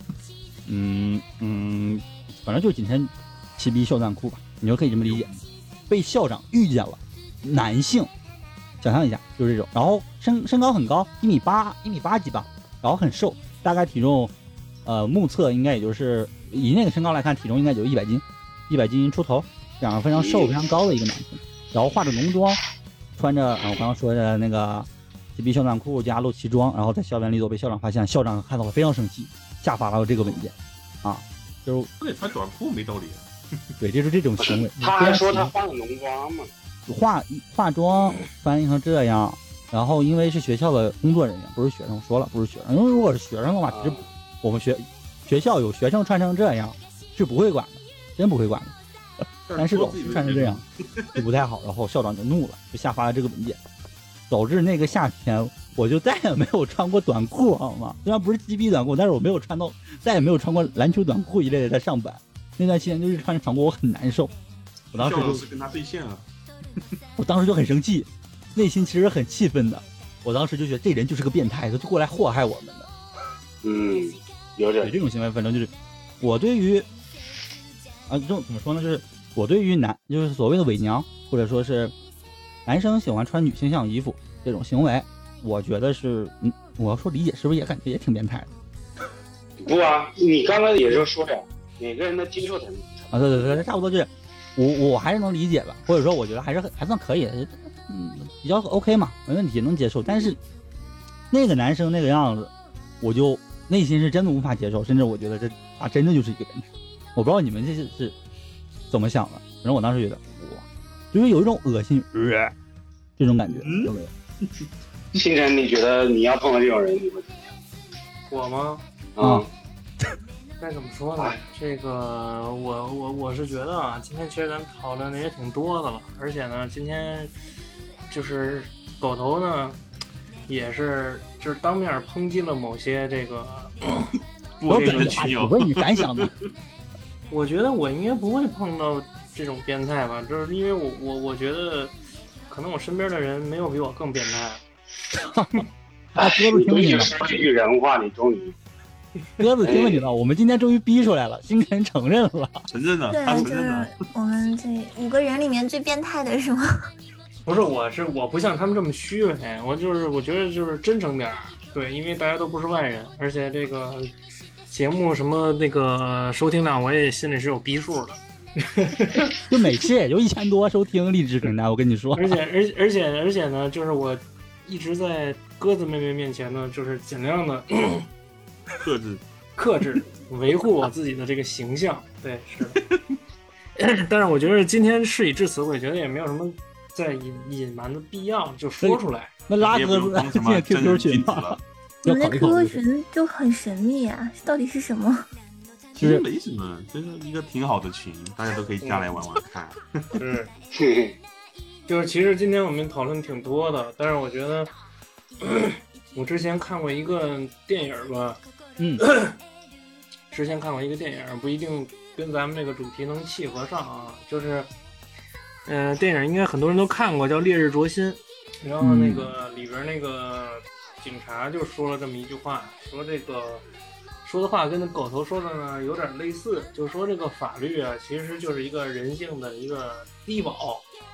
嗯嗯，反正就是紧身齐逼校短裤吧，你就可以这么理解。被校长遇见了，男性，想象一下就是这种，然后身身高很高，一米八一米八几吧，然后很瘦，大概体重，呃，目测应该也就是以那个身高来看，体重应该就一百斤，一百斤出头，长得非常瘦非常高的一个男性，然后化着浓妆，穿着啊我刚刚说的那个齐逼校短裤加露脐装，然后在校园里头被校长发现，校长看到了非常生气，下发了这个文件，啊，就是不得穿短裤没道理啊。对，就是这种行为。他还说他化了浓妆嘛，化化妆翻译成这样，然后因为是学校的工作人员，不是学生，说了不是学生，因为如果是学生的话，啊其实我们学学校有学生穿成这样是不会管的，真不会管的。但是老师穿成这样，就不太好，然后校长就怒了，就下发了这个文件，导致那个夏天我就再也没有穿过短裤，好吗？虽然不是 GB 短裤，但是我没有穿到，再也没有穿过篮球短裤一类的在上班。那段期间就是穿着短裤，我很难受。我当时校就长是跟他对线了，我当时就很生气，内心其实很气愤的。我当时就觉得这人就是个变态，他就过来祸害我们的。嗯，有对点，这种行为，反正就是我对于啊，这种怎么说呢？就是我对于男，就是所谓的伪娘，或者说是男生喜欢穿女性向衣服这种行为，我觉得是，嗯，我要说理解，是不是也感觉也挺变态的不啊，你刚才也就说了，每个人的接受层面啊？对对对，差不多就是我我还是能理解吧，或者说我觉得还是很还算可以的，嗯，比较 OK 嘛，没问题，能接受。但是那个男生那个样子，我就内心是真的无法接受，甚至我觉得这啊真的就是一个变态。我不知道你们这是是怎么想的，反正我当时觉得哇，就是有一种恶心、呃、这种感觉，有没有？星辰，你觉得你要碰到这种人，你会怎么样？我吗？啊嗯，该怎么说呢？这个我我我是觉得啊，今天其实咱们讨论的也挺多的了，而且呢，今天就是狗头呢，也是就是当面抨击了某些这个，我我本这人个本的群我友，问你感想呢？我觉得我应该不会碰到这种变态吧，就是因为我我我觉得可能我身边的人没有比我更变态。啊，鸽子你听终问你于了，嗯说了一句人话，你终于，鸽子听问你了，我们今天终于逼出来了，星辰承认了。承认了，对他啊，承就认是了。我们这五个人里面最变态的是吗？不是，我是我不像他们这么虚伪，我就是我觉得就是真诚点儿，对，因为大家都不是外人，而且这个节目什么那个收听量，我也心里是有逼数的，就每期也就一千多收听励志平台，我跟你说，而且而且而且而且呢，就是我一直在鸽子妹妹面前呢，就是尽量的克制，克制，维护我自己的这个形象，对，是的。但是我觉得今天事已至此，我也觉得也没有什么再隐隐瞒的必要，就说出来。 那拉你也不鸽用子当什 进么真 QQ 人群君子吧了，，我要们的考虑考 QQ 虑。群就很神秘啊，到底是什么？其实没什么，就是一个挺好的群，大家都可以加来玩玩看。嗯。嘿嘿，就是其实今天我们讨论挺多的，但是我觉得， 我之前看过一个电影儿吧，嗯，之前看过一个电影儿，不一定跟咱们这个主题能契合上啊。就是，呃，电影儿应该很多人都看过，叫《烈日灼心》，然后那个里边儿那个警察就说了这么一句话，说这个。说的话跟狗头说的呢有点类似，就是说这个法律啊，其实就是一个人性的一个低保，